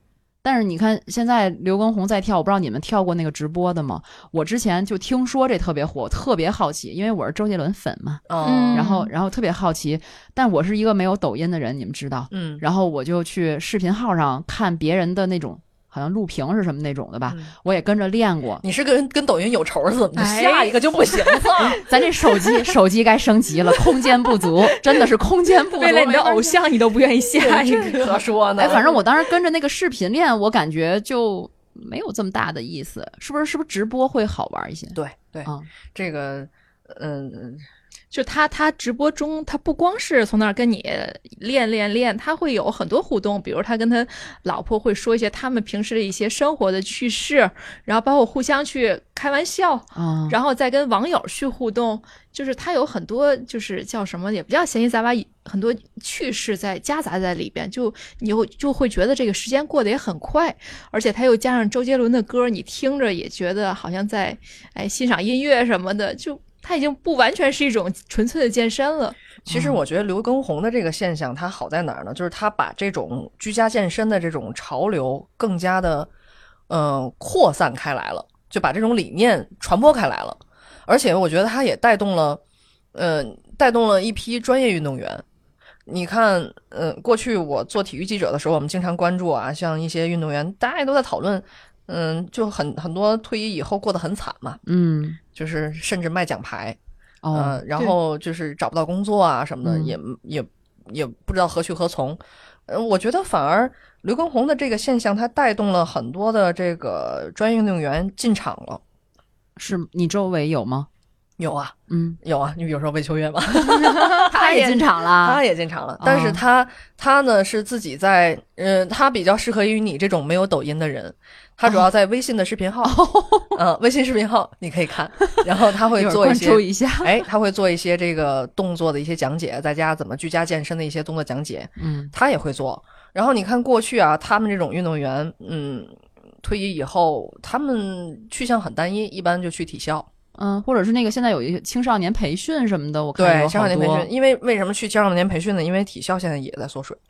但是你看，现在刘畊宏在跳，我不知道你们跳过那个直播的吗？我之前就听说这特别火，我特别好奇，因为我是周杰伦粉嘛，哦嗯然后然后特别好奇，但我是一个没有抖音的人，你们知道，嗯然后我就去视频号上看别人的那种，好像录屏是什么那种的吧，嗯我也跟着练过。你是跟跟抖音有仇是怎么的？哎下一个就不行了。咱这手机 手机该升级了，空间不足，真的是空间不足。为了你的偶像。像，你都不愿意下一个。可说呢，哎，反正我当时跟着那个视频练，我感觉就没有这么大的意思，是不是？是不是直播会好玩一些？对对、啊这个，嗯，就他他直播中，他不光是从那儿跟你练练练，他会有很多互动，比如他跟他老婆会说一些他们平时的一些生活的趣事，然后包括互相去开玩笑，嗯啊，然后再跟网友去互动，就是他有很多就是叫什么也不叫闲言杂八，很多趣事在夹杂在里边，就你会就会觉得这个时间过得也很快，而且他又加上周杰伦的歌，你听着也觉得好像在哎欣赏音乐什么的，就他已经不完全是一种纯粹的健身了。其实我觉得刘畊宏的这个现象，它好在哪儿呢？就是他把这种居家健身的这种潮流更加的，呃，扩散开来了，就把这种理念传播开来了。而且我觉得他也带动了，呃，带动了一批专业运动员。你看，呃，过去我做体育记者的时候，我们经常关注啊，像一些运动员，大家也都在讨论，嗯、就很很多退役以后过得很惨嘛，嗯，就是甚至卖奖牌，哦，呃，然后就是找不到工作啊什么的，嗯也也也不知道何去何从。呃，我觉得反而刘畊宏的这个现象，它带动了很多的这个专业运动员进场了。是你周围有吗？有啊， 嗯，有啊，你比如说魏秋月嘛，他也进场了他，也进啊场了，但是他他呢是自己在，呃，他比较适合于你这种没有抖音的人，他哦主要在微信的视频号，嗯，微信视频号你可以看，然后他 会一会儿做一关些注一下， 哎，他会做一些这个动作的一些讲解，在家怎么居家健身的一些动作讲解，嗯他也会做。然后你看过去啊，他们这种运动员，嗯，退役以后，他们去向很单一，一般就去体校，嗯，或者是那个现在有一些青少年培训什么的，我看有对，好青少年培多训。，因为为什么去青少年培训呢？因为体校现在也在缩水，